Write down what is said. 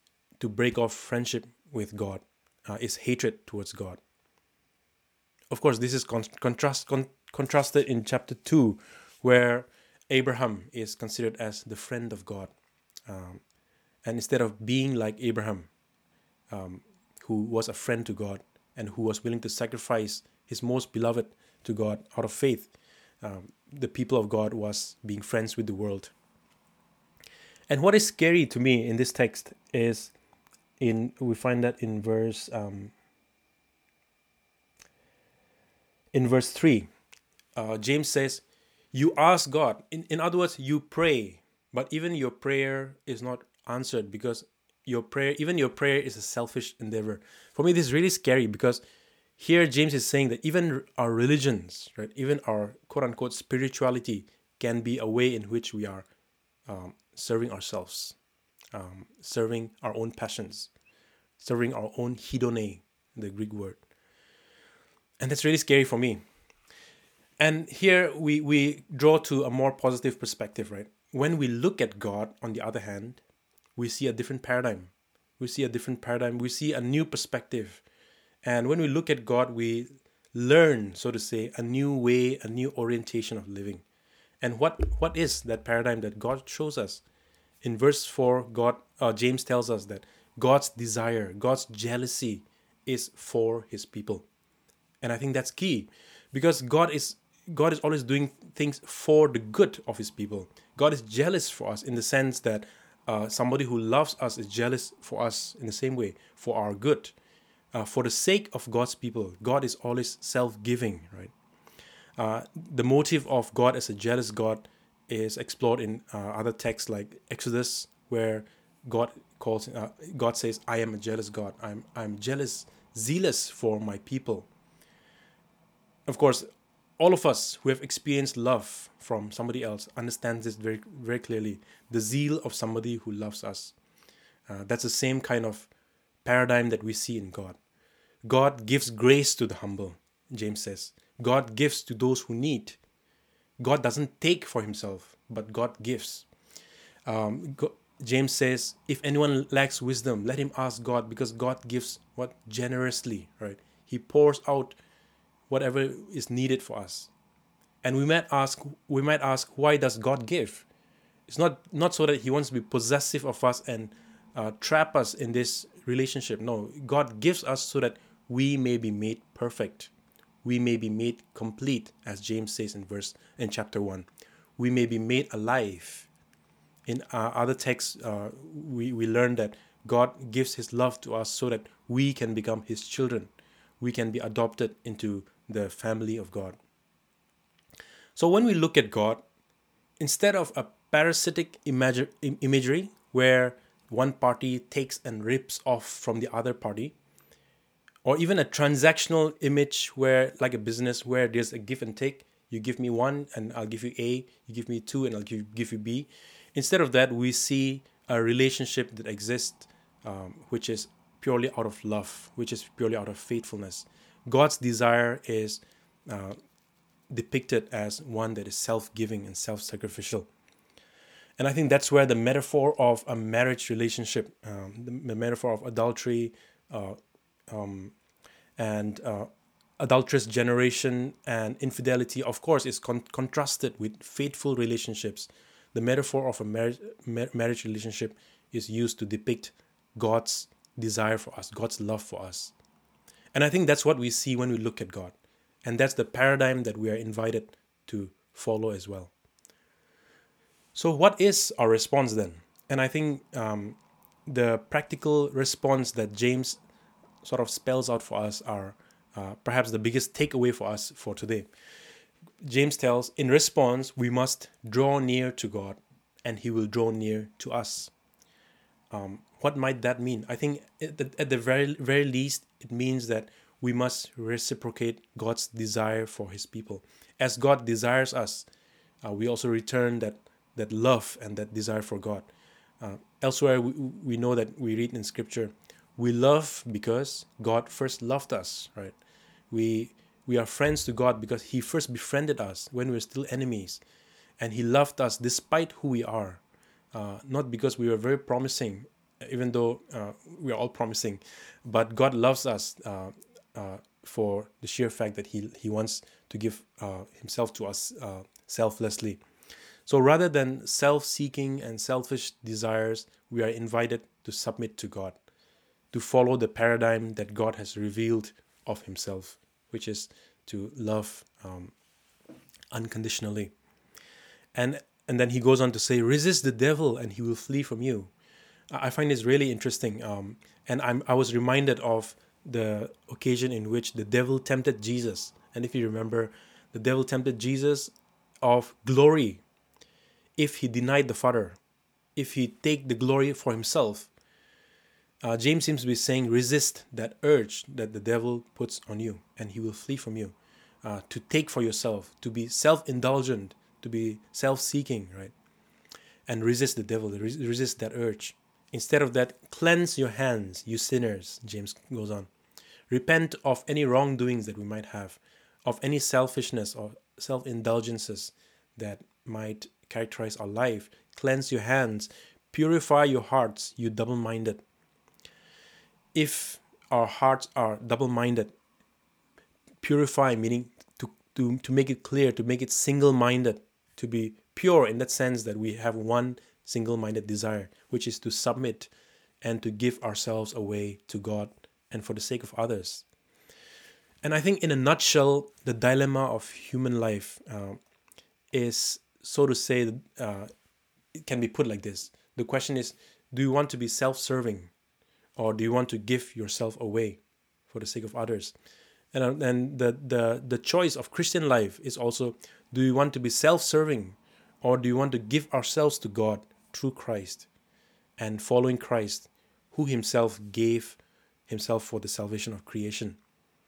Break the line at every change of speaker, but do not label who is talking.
to break off friendship with God, uh, is hatred towards God. of course, this is con- contrast con- contrasted in chapter two, where Abraham is considered as the friend of God, um, and instead of being like Abraham, um, who was a friend to God and who was willing to sacrifice his most beloved to God out of faith, um, the people of God was being friends with the world. And what is scary to me in this text is in we find that in verse um, in verse 3 uh, james says you ask god in, in other words you pray but even your prayer is not answered because your prayer even your prayer is a selfish endeavor. For me this is really scary because here james is saying that even our religions right even our quote unquote spirituality can be a way in which we are um, serving ourselves um, serving our own passions serving our own hedone the greek word. And that's really scary for me. And here we we draw to a more positive perspective right? When we look at god on the other hand we see a different paradigm. We see a different paradigm. We see a new perspective. And when we look at god we learn so to say a new way a new orientation of living. And what what is that paradigm that god shows us? In verse 4 god uh, james tells us that god's desire god's jealousy is for his people. And i think that's key because god is god is always doing things for the good of his people. God is jealous for us in the sense that uh, somebody who loves us is jealous for us in the same way for our good. Uh, for the sake of god's people god is always self-giving right? Uh, the motive of god as a jealous god is explored in uh, other texts like exodus where god calls uh, god says i am a jealous god. I'm i'm jealous zealous for my people. Of course, all of us who have experienced love from somebody else understands this very very clearly. The zeal of somebody who loves us. Uh, that's the same kind of paradigm that we see in God. God gives grace to the humble, James says. God gives to those who need. God doesn't take for himself, but God gives. Um, God, James says, if anyone lacks wisdom, let him ask God because God gives what generously, right? He pours out whatever is needed for us. And we might ask we might ask why does God give? It's not not so that he wants to be possessive of us and uh, trap us in this relationship. No, God gives us so that we may be made perfect. We may be made complete, as James says in verse in chapter one. We may be made alive. In other texts, uh, we we learn that God gives His love to us so that we can become His children. We can be adopted into the family of God. So when we look at God, instead of a parasitic imagery where one party takes and rips off from the other party, or even a transactional image where, like a business, where there's a give and take, you give me one and I'll give you A, you give me two and I'll give, give you B. Instead of that, we see a relationship that exists, um, which is purely out of love, which is purely out of faithfulness. God's desire is uh, depicted as one that is self giving and self sacrificial. And I think that's where the metaphor of a marriage relationship, um, the, the, metaphor of adultery, uh, um, and uh, adulterous generation and infidelity, of course, is con- contrasted with faithful relationships. The metaphor of a marriage, mar- marriage relationship is used to depict God's desire for us, God's love for us. And I think that's what we see when we look at God. And that's the paradigm that we are invited to follow as well. So, what is our response then? And I think um, the practical response that James sort of spells out for us are uh, perhaps the biggest takeaway for us for today. James tells, in response, we must draw near to God and he will draw near to us. Um, what might that mean? I think at the, at the very very least, it means that we must reciprocate God's desire for His people. As God desires us, uh, we also return that that love and that desire for God. Uh, elsewhere, we, we know that we read in Scripture, we love because God first loved us. Right? We we are friends to God because He first befriended us when we were still enemies, and He loved us despite who we are. Uh, not because we were very promising even though uh, we are all promising, but God loves us uh, uh, for the sheer fact that he he wants to give uh, himself to us uh, selflessly. So rather than self-seeking and selfish desires, we are invited to submit to God, to follow the paradigm that God has revealed of Himself, which is to love um, unconditionally. And and then he goes on to say, resist the devil and he will flee from you. I find this really interesting. Um, and I'm, I was reminded of the occasion in which the devil tempted Jesus. And if you remember, the devil tempted Jesus of glory if he denied the Father, if he take the glory for himself. Uh, James seems to be saying, resist that urge that the devil puts on you, and he will flee from you. Uh, to take for yourself, to be self indulgent, to be self seeking, right? And resist the devil, resist that urge. Instead of that, cleanse your hands, you sinners, James goes on. Repent of any wrongdoings that we might have, of any selfishness or self indulgences that might characterize our life. Cleanse your hands, purify your hearts, you double minded. If our hearts are double minded, purify meaning to, to, to make it clear, to make it single minded, to be pure in that sense that we have one single minded desire, which is to submit and to give ourselves away to God and for the sake of others. And I think, in a nutshell, the dilemma of human life uh, is, so to say, uh, it can be put like this. The question is do you want to be self serving or do you want to give yourself away for the sake of others? And, uh, and the, the, the choice of Christian life is also do you want to be self serving or do you want to give ourselves to God through Christ and following Christ, who himself gave himself for the salvation of creation?